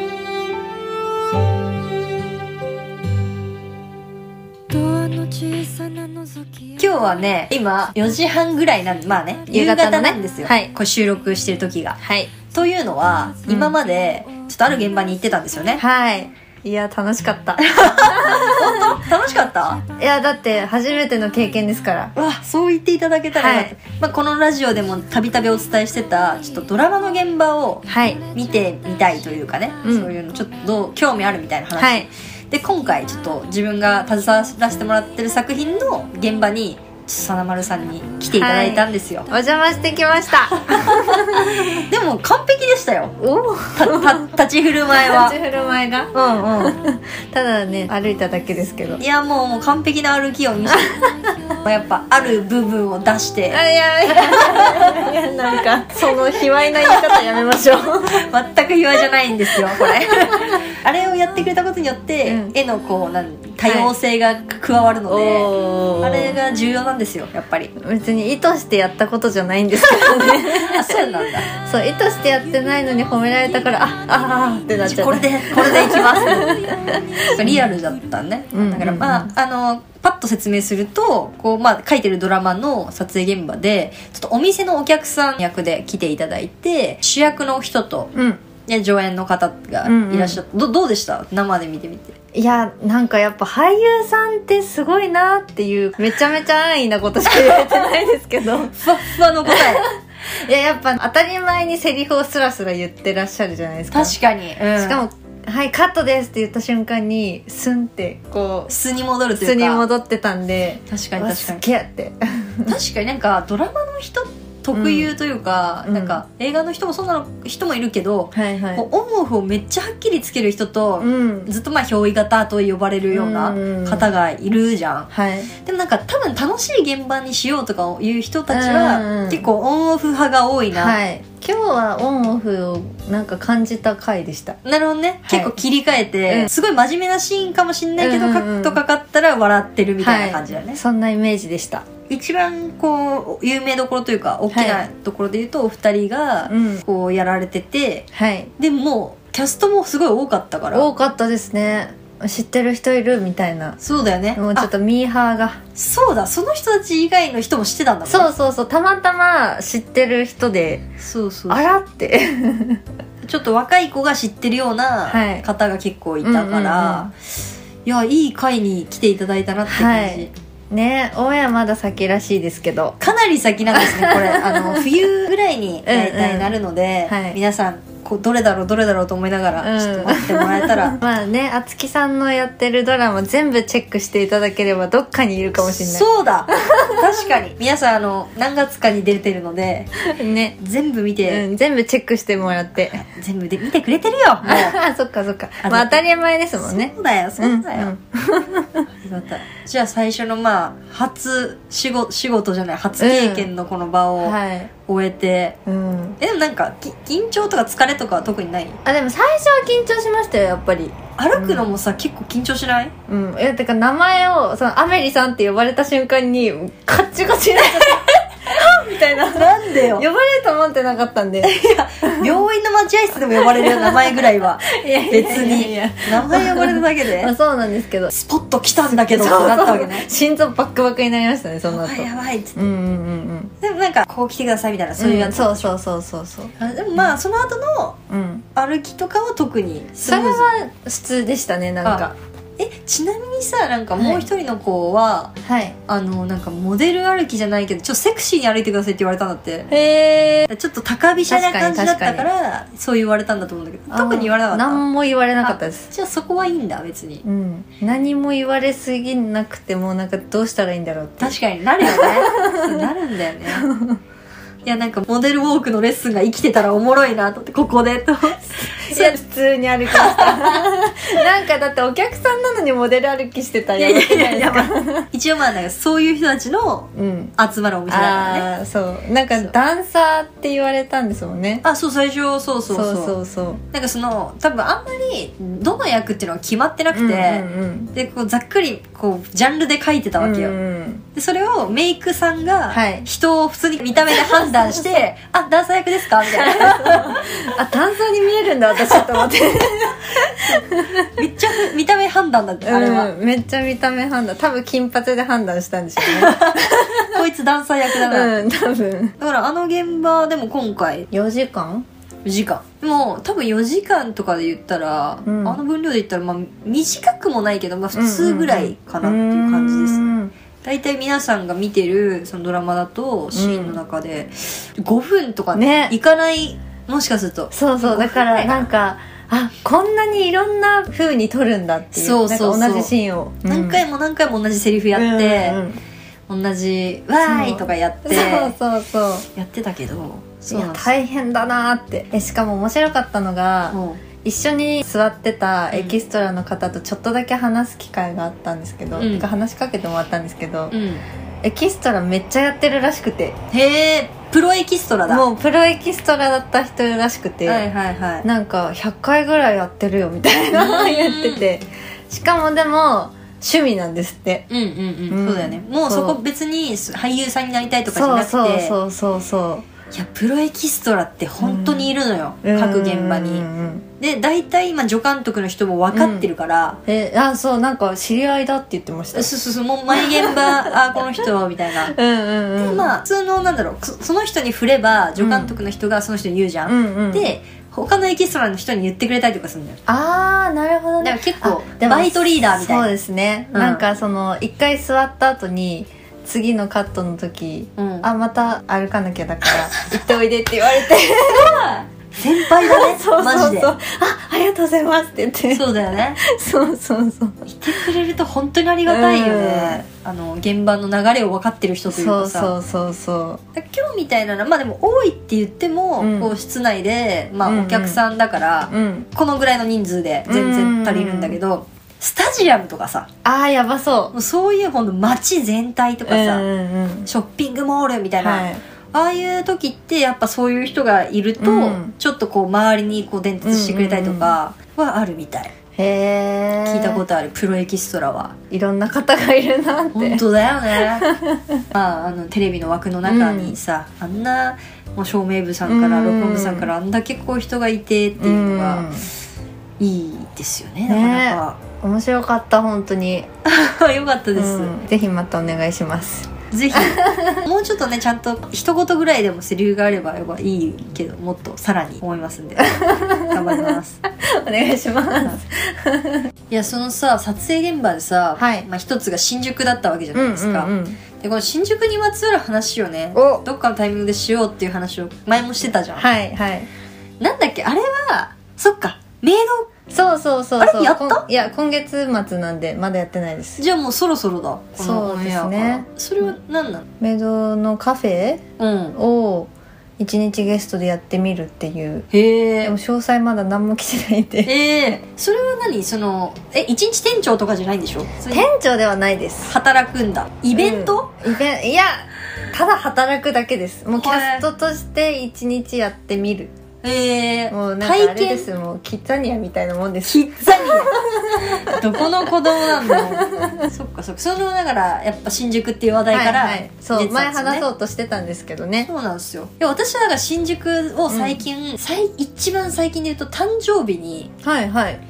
今日はね今4時半ぐらいなんまあね夕夕方のね方なんですよ、はいこう収録してる時がはい。というのはうん今までちょっとある現場に行ってたんですよね、はい。いや、楽しかった。楽しかったいや、だって初めての経験ですから。わそう言っていただけたらよかった、はまあ、このラジオでもたびたびお伝えしてたちょっとドラマの現場をはい。見てみたいというかね、うんそういうのちょっとどう興味あるみたいな話、はい。で今回ちょっと自分が携わらせてもらってる作品の現場に真田丸さんに来ていただいたんですよ、お邪魔してきました。でも完璧でしたよお お。たた立ち振る舞いは立ち振る舞いが。うんうんただね、歩いただけですけど。いやもうもう完璧な歩きを見せ てやっぱある部分を出してあいやいやいや なんかその卑猥な言い方やめましょう全く岩じゃないんですよこ れあれをやってくれたことによって、うん絵のこうなん多様性が加わるので、 おーあれが重要なんですよやっぱり別に意図してやったことじゃないん ですけどねあ そうなんだそう意図してやってないのに褒められたからあああーってなっちゃこっれたでこれでいきます リアルだったね、うんだからまああのパッと説明するとこう、まあ、書いてるドラマの撮影現場でちょっとお店のお客さん役で来ていただいて主役の人と、うんね、助演の方がいらっしゃって、どどうでした生で見てみていやなんかやっぱ俳優さんってすごいなっていうめちゃめちゃ安易なことしか言えてないですけ どふわっふわの答え いややっぱ当たり前にセリフをスラスラ言ってらっしゃるじゃないですか確かに、 うんしかも「はいカットです」って言った瞬間にスンってこう素に戻るというか素に戻ってたんで確かうにわ確かすっにげえって確かになんかドラマの人特有というか、うんなんか映画の人もそんなの人もいるけど、はいはこうオンオフをめっちゃはっきりつける人と、うんずっとまあ憑依型と呼ばれるようなうん方がいるじゃん、はいでもなんか多分楽しい現場にしようとかいう人たちうはん結構オンオフ派が多いな、はい今日はオンオフをなんか感じた回でしたなるほどね、はい結構切り替えて、うんすごい真面目なシーンかもしんないけど、うんカうんうッんトかかったら笑ってるみたいな感じだよね、そんなイメージでした一番こう有名どころというか大きなところで言うと、お二人がうんこうやられててはいでもうキャストもすごい多かったから多かったですね知ってる人いるみたいなそうだよねもうちょっとミーハーがあそうだその人たち以外の人も知ってたんだもんそうそうそうたまたま知ってる人でそうそうあらって ちょっと若い子が知ってるようはない方が結構いたから、うんうんうんいやいい回に来ていただいたなって感じ、はいねオンエアまだ先らしいですけどかなり先なんですね これあの冬ぐらいに大体なるので、うんうんはい皆さんこうどれだろうどれだろうと思いながら、うんちょっと待ってもらえたらまあねあつきさんのやってるドラマ全部チェックしていただければどっかにいるかもしれないそうだ確かに皆さんあの何月かに出てるのでね、全部見て、うん、全部チェックしてもらって全部で見てくれてるよもう あそっかそっかあまあで当たり前ですもんねそうだよそうだよ、んよかったじゃあ最初のまあ初仕事仕事じゃない初経験のこの場うんをはい、終えて、うん、えでもなんかき緊張とか疲れとかは特にないあでも最初は緊張しましたよやっぱり歩くのもさ、結構緊張しないうんいやてか名前をそのアメリさんって呼ばれた瞬間にカッチカチになっちゃってはっみたいな呼ばなんでよれると思ってなかったんで 病院の待合室でも呼ばれるよ名前ぐらいは別に名前呼ばれただけま あ、でそうなんですけどスポッと来たんだけどってそうなったわけね心臓バックバックになりましたねそのや後ばいやばいっつってうんうんうんうんでもなんかこう来てくださいみたいなそういうやつ、そうそうそうそうそうあでもまあその後のうん歩きとかは特にスそムれーズは普通でしたねなんかえちなみにさなんかもう一人の子は、はいあのなんかモデル歩きじゃないけどちょっとセクシーに歩いてくださいって言われたんだってへえちょっと高飛車な感じだった確かからそう言われたんだと思うんだけど特に言われなかった何も言われなかったですじゃあそこはいいんだ別にうん、何も言われすぎなくてもうなんかどうしたらいいんだろうって確かになるよ ねなるんだよねいやなんかモデルウォークのレッスンが生きてたらおもろいなと思ってここでといや普通に歩きました なんかだってお客さんなのにモデル歩きしてたらいやいやばくなやいいですやかやばい一応まあなんかそういう人たちのうん集まるお店だからねああそうなんかそうダンサーって言われたんですもんねあそう最初そうそうそうそうそうなんかその多分あんまりどの役っていうのは決まってなくて、うんうんでこうざっくりこうジャンルで書いてたうんわけよ、うんうんでそれをメイクさんがはい人を普通に見た目で判断して「 あダンサー役ですか?」みたいなあダンサーに見えるんだ私と思ってめっちゃ見た目判断だって あれは、うん、めっちゃ見た目判断多分金髪で判断したんでしょこいつダンサー役だうな、ねうん多分だからあの現場でも今回4時間4時間でも多分4時間とかで言ったら、うんあの分量で言ったらまあ短くもないけど、まあ、普通ぐらいかなっていう感じですねね大体皆さんが見てるそのドラマだとシーンの中で5分とかねいかないもしかするとそうそう だからなんかあこんなにいろんな風に撮るんだっていうそうそうそうなんか同じシーンを何回もも何回も同じセリフやって、同じ「わーい!」とかやってそうそうそうやってたけどいそうなやんです大変だなってえしかも面白かったのがも一緒に座ってたエキストラの方とちょっとだけ話す機会があったんですけど、うんてか話しかけてもらったんですけう、ど、うん、エキストラめっちゃやってるらしくてへえプロエキストラだもうプロエキストラだった人らしくて、はいはいはいなんか100回ぐらいやってるよみたいなうん言っててしかもでも趣味なんですってうんうんうん、うんそうだよねもうそこ別に俳優さんになりたいとかじゃなくてそうそうそうそいやプロエキストラって本当にいるのよ、う各現場にうんうんうんで大体今助監督の人も分かってるから、えあそうなんか知り合いだって言ってましたそうそうそうもう毎現 場あこの人みたいな、うんうんうんまあ普通のなんだろうそその人に振れば助監督の人がその人に言うじゃん、うんうん、で他のエキストラの人に言ってくれたりとかするんだよああなるほどだねから結構あでもバイトリーダーみたいなそうですね、うんなんかその一回座った後に次のカットの時、うんあまた歩かなきゃだから 行っておいでって言われて先輩だねそうそうそうマジあありがとうございますって言ってでそうだよね そうそうそういてくれると本当にありがたいよね、あの現場の流れを分かってる人というそうかさそうそうそうだから今日みたいなのまあでも多いって言っても、うんこう室内で、まうんうあ、んお客さんだから、うんこのぐらいの人数で全然足りるんだけど、スタジアムとかさああやばそうもうそういうほんと街全体とかさ、うんうんショッピングモールみたいな、はいああいう時ってやっぱそういう人がいると、うんちょっとこう周りにこう伝達してくれたりとかはあるみたい、へえ聞いたことあるプロエキストラはいろんな方がいるなって本当だよね まああのテレビの枠の中にさ、あんなもう照明部さんからうん録音部さんからあんだけこう人がいてっていうのがいいですよね、ねなかうん面白かった本当になか よかったです、うんぜひまたお願いしますぜひもうちょっとねちゃんと一言ぐらいでもセリフがあればやっぱいいけどもっとさらに思いますんで頑張りますお願いしますいやそのさ撮影現場でさ、はいまあ、一つが新宿だったわけじゃうないんですか、うんうんでこの新宿にまつわる話をねおどっかのタイミングでしようっていう話を前もしてたじゃん、はいはいなんだっけあれはそっかメイそうそうそうそうあれやったこんいや今月末なんでまだやってないでドすじゃあもうそろそろだこのそうですねオンエアからそれは何なメイドのカフェのうんを一日ゲストでやってみるっていうへでえも詳細まだ何も来てないんでええそれは何そのえ一日店長とかじゃないんでしょ普通に店長ではないです働くんだイベント、、うんイベントいやただ働くだけですもうキはャいストとして一日やってみるええもうなんかあ体れで験すもうキッザニアみたいなもんですキッザニアどこの子供なんだろうそっかそっかそのだからやっぱ新宿っていう話題から、はいはい、そう出てた前んですよね話そうとしてたんですけどねそうなんですよいや私はだから新宿を最近、最一番最近で言うと誕生日にはいはい